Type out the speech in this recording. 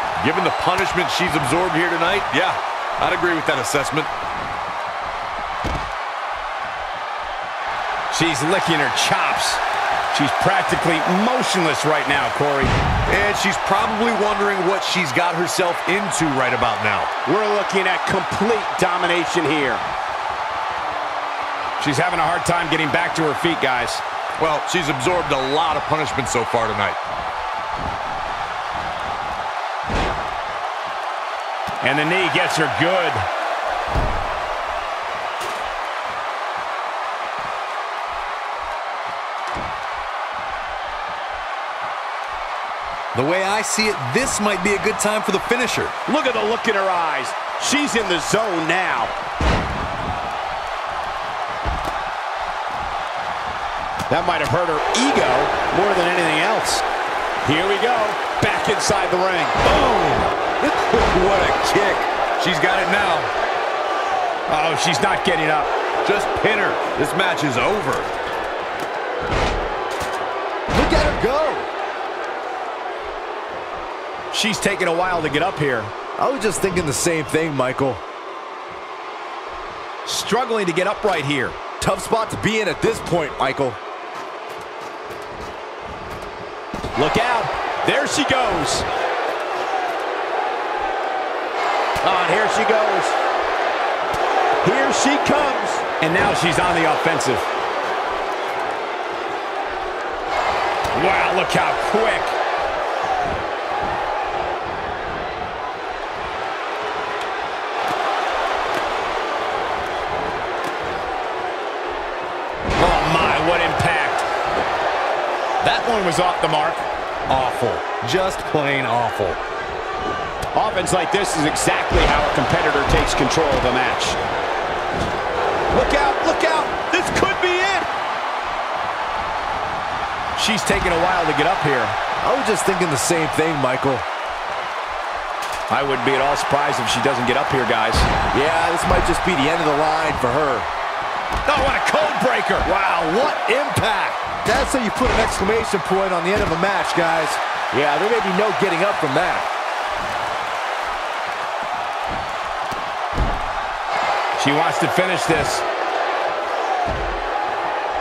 Given the punishment she's absorbed here tonight, yeah, I'd agree with that assessment. She's licking her chops. She's practically motionless right now, Corey. And she's probably wondering what she's got herself into right about now. We're looking at complete domination here. She's having a hard time getting back to her feet, guys. Well, she's absorbed a lot of punishment so far tonight. And the knee gets her good. The way I see it, this might be a good time for the finisher. Look at the look in her eyes. She's in the zone now. That might have hurt her ego more than anything else. Here we go. Back inside the ring. Boom! what a kick. She's got it now. Oh, she's not getting up. Just pin her. This match is over. Look at her go. She's taking a while to get up here. I was just thinking the same thing, Michael. Struggling to get upright here. Tough spot to be in at this point, Michael. Look out. There she goes. Oh, and here she goes. Here she comes. And now she's on the offensive. Wow, look how quick. Oh, one was off the mark. Awful. Just plain awful. Offense like this is exactly how a competitor takes control of a match. Look out, look out. This could be it. She's taking a while to get up here. I was just thinking the same thing, Michael. I wouldn't be at all surprised if she doesn't get up here, guys. Yeah, this might just be the end of the line for her. Oh, what a code breaker. Wow, what impact. That's how you put an exclamation point on the end of a match, guys. Yeah, there may be no getting up from that. She wants to finish this.